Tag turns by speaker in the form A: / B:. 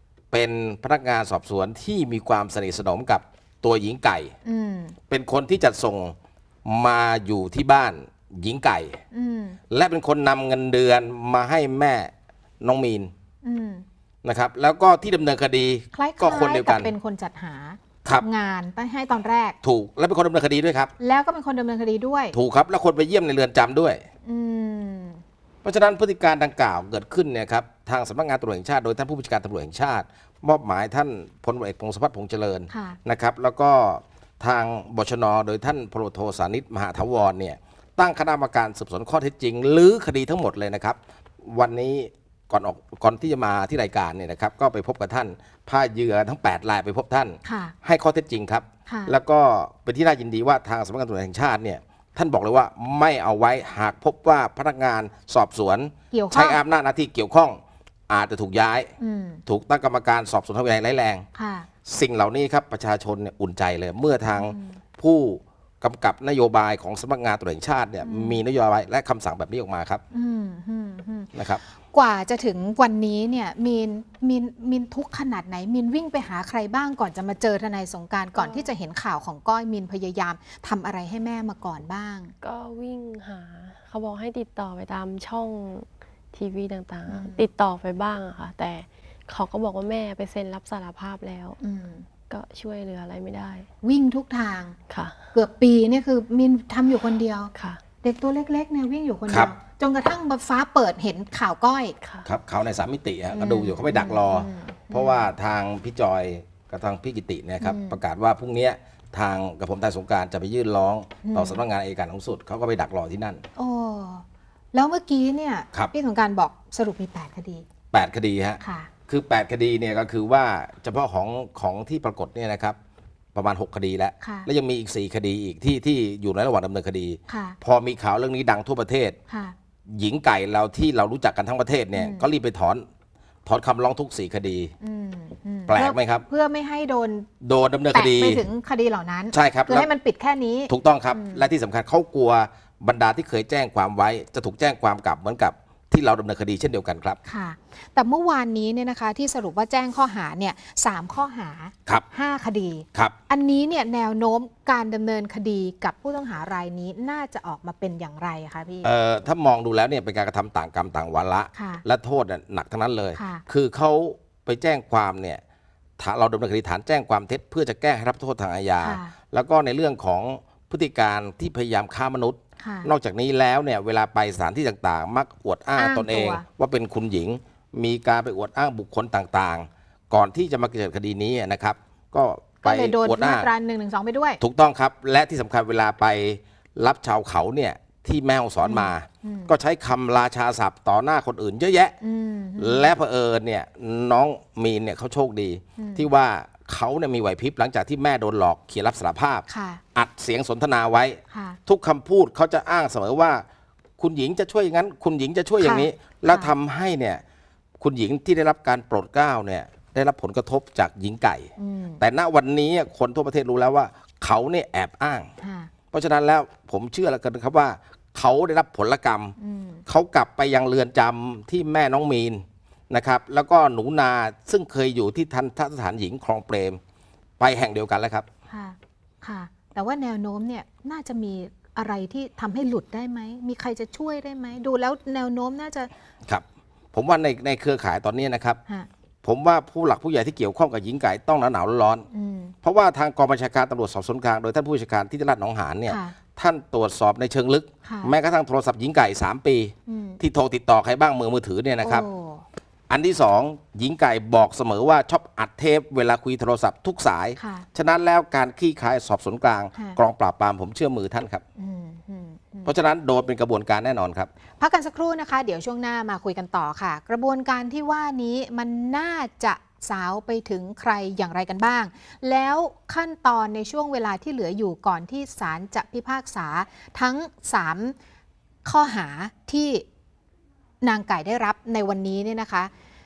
A: เป็นพนักงานสอบสวนที่มีความสนิทสนมกับตัวหญิงไก่
B: อืม
A: เป็นคนที่จัดส่งมาอยู่ที่บ้านหญิงไก่
B: อืม
A: และเป็นคนนำเงินเดือนมาให้แม่น้องมีน
B: อืม
A: นะครับ แล้วก็ที่ดำเนินคดี
B: คล้ายๆ
A: ก็คนเดียวกัน
B: บเป็นคนจัดหา
A: ครับ
B: งานไปให้ตอนแรก
A: ถูกและเป็นคนดำเนินคดีด้วยครับ
B: แล้วก็เป็นคนดำเนินคดีด้วย
A: ถูกครับ แล้วคนไปเยี่ยมในเรือนจำด้วย
B: อืม
A: เพราะฉะนั้นพฤติการดังกล่าวเกิดขึ้นเนี่ยครับทางสำนักงานตำรวจแห่งชาติโดยท่านผู้บัญชาการตำรวจแห่งชาติ มอบหมายท่านพลตำรวจเอกพงศพัฒน์พงษ์เจริญ
B: ค่ะ
A: นะครับ แล้วก็ทางบชน โดยท่านพลโทสานิตมหาถาวรเนี่ยตั้งคณะกรรมการสืบสวนข้อเท็จจริงหรือคดีทั้งหมดเลยนะครับ วันนี้ก่อนออกก่อนที่จะมาที่รายการเนี่ยนะครับ ก็ไปพบกับท่านพาเหยื่อทั้ง 8 รายไปพบท่าน
B: ค่ะ
A: ให้ข้อเท็จจริงครับ
B: ค่ะ
A: แล้วก็เป็นที่น่ายินดีว่าทางสำนักงานตำรวจแห่งชาติเนี่ย ท่านบอกเลยว่าไม่เอาไว้หากพบว่าพนักงานสอบสวน
B: เกี่ยวข้อง
A: ใช้อำนาจหน้าที่เกี่ยวข้อง อาจจะถูกย้าย
B: อืม
A: ถูกตั้งกรรมการสอบสวนทางวินัยร้ายแรง
B: ค่ะ
A: สิ่งเหล่านี้ครับประชาชนเนี่ยอุ่นใจเลย เมื่อทางผู้กำกับนโยบายของสำนักงานตำรวจแห่งชาติเนี่ยมีนโยบายและคำสั่งแบบนี้ออกมาครับ
B: อืมอืมอืม
A: นะครับ
B: กว่าจะถึงวันนี้เนี่ยมีนมีนมีนทุกข์ขนาดไหนมีนวิ่งไปหาใครบ้างก่อนจะมาเจอทนายสงกรารก่อนที่จะเห็นข่าวของก้อยมีนพยายามทำอะไรให้แม่มาก่อนบ้าง
C: ก็วิ่งหา เขาบอกให้ติดต่อไปตามช่องทีวีต่าง
B: อืม
C: ๆติดต่อไปบ้างอะค่ะ แต่เขาก็บอกว่าแม่ไปเซ็นรับสารภาพแล้ว
B: อืม
C: ก็ช่วยเหลืออะไรไม่ได้
B: วิ่งทุกทาง
C: ค่ะ
B: เกือบปีเนี่ยคือมินทำอยู่คนเดียว
C: ค่ะ
B: เด็กตัวเล็กๆเนี่ยวิ่งอยู่คน
A: ค
B: เดี
A: รั
B: ยว
A: บ
B: จนกระทั่งฟ้าเปิดเห็นข่าวก้อย
C: ค่ะ
A: ครับเขาในสามมิติฮะ
B: อืม
A: ก็ดูอยู่เขาไปดักรออ
B: ม
A: เพราะว่าทางพี่จอยกับทางพี่กิติเนี่ยครับ
B: อืม
A: ประกาศว่าพรุ่งเนี้ยทางกับผมทายสงกรารจะไปยื่นร้องต่ออ
B: ม
A: สำนักงานอัยการสูงสุดเขาก็ไปดักรอที่นั่น
B: โอ้แล้วเมื่อกี้เนี่ย
A: ครับ
B: พี่สงกรารบอกสรุปมี 8 คดี
A: 8 คดีฮะ
B: ค่ะ
A: คือ 8 คดีเนี่ยก็คือว่าเฉพาะของของที่ปรากฏเนี่ยนะครับประมาณ 6 คดีแล้ว
B: ค่ะ
A: แล้วยังมีอีก 4 คดีอีกที่ที่อยู่ในระหว่างดำเนินคดี
B: ค่ะ
A: พอมีข่าวเรื่องนี้ดังทั่วประเทศ
B: ค่ะ
A: หญิงไก่เราที่เรารู้จักกันทั้งประเทศเนี่ย
B: อืม
A: ก็รีบไปถอนถอนคำร้องทุกข์สี่คดี
B: อืมอืม
A: แปลกไหมครับ
B: เพื่อไม่ให้โดน
A: โดนดำเนินค
B: แตะ
A: ดี
B: ไปถึงคดีเหล่านั้น
A: ใช่ครับ
B: คือ
A: แล้ว
B: ให้มันปิดแค่นี้
A: ถูกต้องครับ
B: อืม
A: และที่สำคัญเขากลัวบรรดาที่เคยแจ้งความไว้ จะถูกแจ้งความกลับเหมือนกับที่ เราดำเนินคดีเช่นเดียวกันครับ
B: ค่ะ แต่เมื่อวานนี้เนี่ยนะคะที่สรุปว่าแจ้งข้อหาเนี่ยสามข้อหา
A: ครับ
B: ห้าคดี
A: ครับ
B: อันนี้เนี่ยแนวโน้มการดำเนินคดีกับผู้ต้องหารายนี้น่าจะออกมาเป็นอย่างไรคะพี่
A: เอ่อถ้ามองดูแล้วเนี่ยเป็นการกระทำต่างกรรมต่างวาระ
B: ค่ะ
A: และโทษน่ะหนักทั้งนั้นเลย
B: ค่ะ
A: คือเขาไปแจ้งความเนี่ยฐานเราดำเนินคดีฐานแจ้งความเท็จเพื่อจะแก้ให้รับโทษทางอาญา
B: ค่ะ
A: แล้วก็ในเรื่องของพฤติการที่พยายามฆ่ามนุษย์
B: ค่ะ
A: นอกจากนี้แล้วเนี่ยเวลาไปสถานที่ต่างๆ มักอวดอ้าง
B: อ้าง
A: ตนเอง
B: ตัว
A: ว่าเป็นคุณหญิง มีการไปอวดอ้างบุคคลต่างๆ ก่อนที่จะมาเกิดคดีนี้นะครับ ก็ไป
B: ก็เลยโดน
A: อวด
B: มา
A: อ้าง
B: ตราหนึ่งหนึ่งสองไปด้วย
A: ถูกต้องครับ และที่สำคัญเวลาไปรับชาวเขาเนี่ยที่แม่ฮ่องสอนมา
B: อืม
A: ก็ใช้คำราชาศัพท์ต่อหน้าคนอื่นเยอะแยะ
B: อืม
A: และเผอิญเนี่ยน้องมีนเนี่ยเขาโชคดีที่ว่า เขาเนี่ยมีไหวพริบหลังจากที่แม่โดนหลอกเขียนรับสารภาพ
B: ค่ะ
A: อัดเสียงสนทนาไว้
B: ค่ะ
A: ทุกคำพูดเขาจะอ้างเสมอว่า คุณหญิงจะช่วยอย่างนั้น คุณหญิงจะช่วยอย่างนี้ แล้วทำให้เนี่ยคุณหญิงที่ได้รับการโปรดเกล้าเนี่ยได้รับผลกระทบจากหญิงไก่
B: อืม
A: แต่ณวันนี้คนทั่วประเทศรู้แล้วว่า เขาเนี่ยแอบอ้าง
B: ค่ะ
A: เพราะฉะนั้นแล้วผมเชื่อแล้วกันครับว่า เขาได้รับผลกรรม
B: อืม
A: เขากลับไปยังเรือนจำที่แม่น้องมีน นะครับ แล้วก็หนูนาซึ่งเคยอยู่ที่ทันทสถานหญิงคลองเปรม ไปแห่งเดียวกันแล้วครับ
B: ค่ะ ค่ะ แต่ว่าแนวโน้มเนี่ยน่าจะมีอะไรที่ทำให้หลุดได้ไหม มีใครจะช่วยได้ไหม ดูแล้วแนวโน้มน่าจะ
A: ครับ ผมว่าในในเครือข่ายตอนนี้นะครับ
B: ฮะ
A: ผมว่าผู้หลักผู้ใหญ่ที่เกี่ยวข้องกับหญิงไก่ต้องหนาวหนาวร้อน
B: อืม
A: ๆเพราะว่าทางกองบัญชาการตำรวจสอบสวนกลางโดยท่านผู้บัญชาการที่ตลาดหนองหานเนี่ย
B: ค่ะ
A: ท่านตรวจสอบในเชิงลึก
B: ค่ะ
A: แม้กระทั่งโทรศัพท์หญิงไก่ 3 ปี
B: อืม
A: ที่โทรติดต่อใครบ้างมือมือถือเนี่ยนะครับ
B: โอ้
A: อันที่สองหญิงไก่บอกเสมอว่าชอบอัดเทปเวลาคุยโทรศัพท์ทุกสาย
B: ค่ะ
A: ฉะนั้นแล้วการคลี่คลายสอบสวนกลาง
B: ค่ะ
A: กองปราบปรามผมเชื่อมือท่านครับ
B: อืมอืมอืม
A: เพราะฉะนั้นโดนเป็นกระบวนการแน่นอนครับ
B: พักกันสักครู่นะคะ เดี๋ยวช่วงหน้ามาคุยกันต่อค่ะ กระบวนการที่ว่านี้มันน่าจะสาวไปถึงใครอย่างไรกันบ้าง แล้วขั้นตอนในช่วงเวลาที่เหลืออยู่ก่อนที่ศาลจะพิพากษาทั้ง 3 ข้อหาที่ นางไก่ได้รับในวันนี้เนี่ยนะคะ